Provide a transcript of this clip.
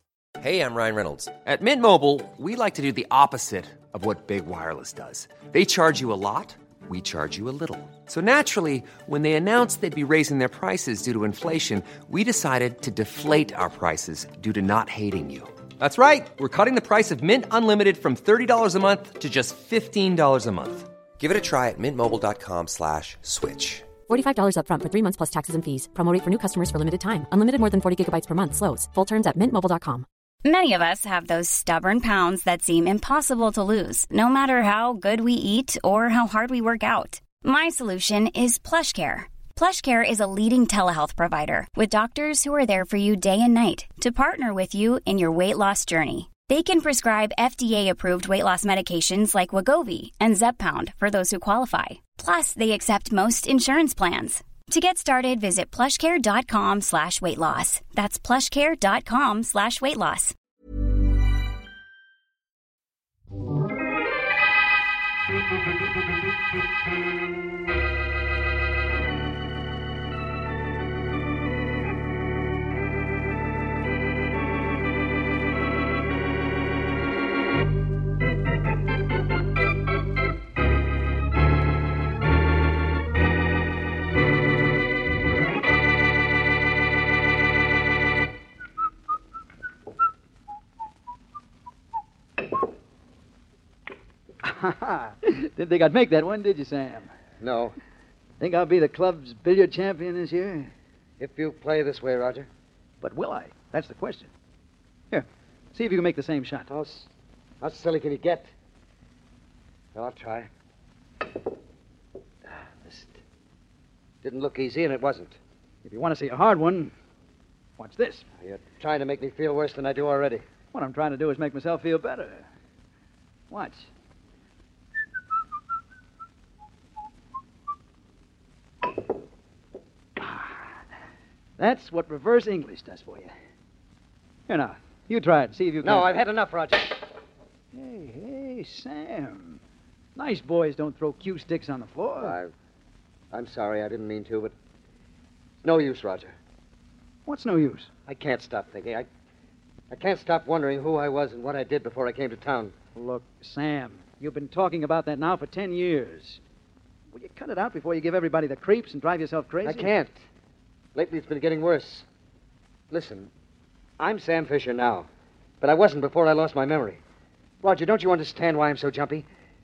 Hey, I'm Ryan Reynolds. At Mint Mobile, we like to do the opposite of what Big Wireless does. They charge you a lot, we charge you a little. So naturally, when they announced they'd be raising their prices due to inflation, we decided to deflate our prices due to not hating you. That's right. We're cutting the price of Mint Unlimited from $30 a month to just $15 a month. Give it a try at mintmobile.com slash switch. $45 upfront for three months plus taxes and fees. Promote for new customers for limited time. Unlimited more than 40 gigabytes per month. Slows. Full terms at mintmobile.com. Many of us have those stubborn pounds that seem impossible to lose, no matter how good we eat or how hard we work out. My solution is PlushCare. PlushCare is a leading telehealth provider with doctors who are there for you day and night to partner with you in your weight loss journey. They can prescribe FDA-approved weight loss medications like Wagovi and Zepbound for those who qualify. Plus, they accept most insurance plans. To get started, visit plushcare.com slash weight loss. That's plushcare.com slash weight loss. Didn't think I'd make that one, did you, Sam? No. Think I'll be the club's billiard champion this year? If you play this way, Roger. But will I? That's the question. Here, see if you can make the same shot. How, s- how silly can you get? Well, I'll try. Ah, Missed. Didn't look easy, and it wasn't. If you want to see a hard one, watch this. Ah, You're trying to make me feel worse than I do already. What I'm trying to do is make myself feel better. Watch. Ah, That's what reverse English does for you. Here now, you try it. See if you can. No, I've had enough, Roger. Hey, hey, Sam. Nice boys don't throw cue sticks on the floor. I, I'm sorry. I didn't mean to, but it's no use, Roger. What's no use? I can't stop thinking. I, I can't stop wondering who I was and what I did before I came to town. Look, Sam, you've been talking about that now for ten years. Will you cut it out before you give everybody the creeps and drive yourself crazy? I can't. Lately, it's been getting worse. Listen, I'm Sam Fisher now, but I wasn't before I lost my memory. Roger, don't you understand why I'm so jumpy?